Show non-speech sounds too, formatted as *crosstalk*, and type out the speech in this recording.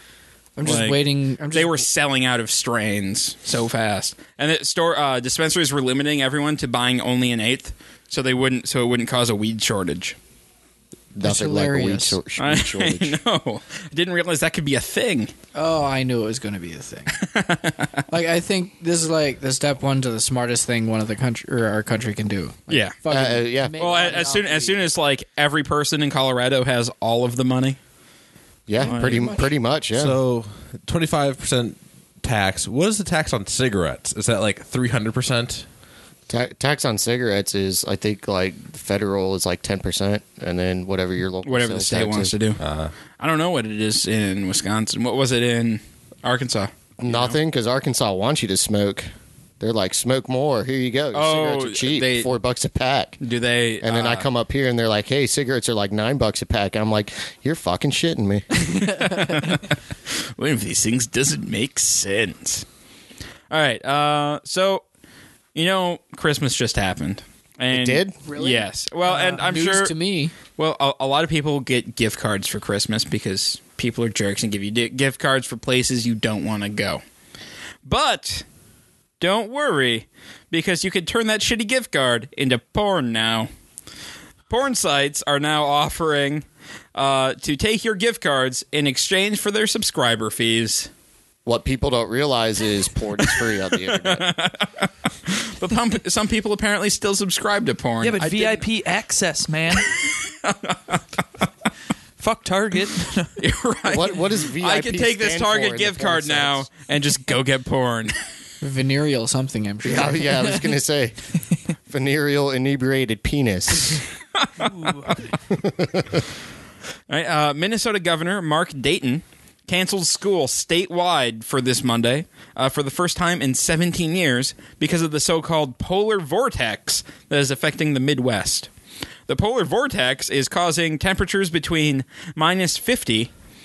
I'm just Like, waiting. I'm just, they were selling out of strains so fast, and the store uh, dispensaries were limiting everyone to buying only an eighth, so they wouldn't so it wouldn't cause a weed shortage. That's nothing like a weed, hilarious. shor- *laughs* weed *laughs* I shortage. know. I didn't realize that could be a thing. Oh, I knew it was going to be a *laughs* thing. like I think this is like the step one to the smartest thing one of the country or our country can do. Like, Yeah. fucking Uh, uh, yeah. make Well, money as, as off soon as weed. soon as like every person in Colorado has all of the money, Yeah, pretty pretty much, yeah. So, twenty five percent tax. What is the tax on cigarettes? Is that like three hundred percent? Ta- tax on cigarettes is, I think, like federal is like ten percent, and then whatever your local Whatever the sales state tax wants is. to do. uh, I don't know what it is in Wisconsin. What was it in Arkansas? Nothing, because Arkansas wants you to smoke. They're like, smoke more. Here you go. Your cigarettes are cheap, Oh, they- four bucks a pack. Do they? And then I uh, come up here and they're like, hey, cigarettes are like nine bucks a pack. I'm like, you're fucking shitting me. *laughs* One of these things doesn't make sense. All right. Uh, so, you know, Christmas just happened. And did? Really? Yes. Well, and Uh, I'm news sure to me. Well, a, a lot of people get gift cards for Christmas because people are jerks and give you di- gift cards for places you don't want to go. But don't worry, because you can turn that shitty gift card into porn now. Porn sites are now offering uh, to take your gift cards in exchange for their subscriber fees. What people don't realize is porn is free on the internet. *laughs* But some, some people apparently still subscribe to porn. Yeah, but I didn't- VIP *laughs* access, man. Fuck Target. *laughs* *laughs* right. What, what is VIP? I can take this stand for in Target the gift porn card sense? now and just go get porn. Venereal something, I'm sure. Yeah, Oh, yeah, I was going to *laughs* say venereal inebriated penis. All right, uh, Minnesota Governor Mark Dayton canceled school statewide for this Monday uh, for the first time in 17 years because of the so called polar vortex that is affecting the Midwest. The polar vortex is causing temperatures between minus 50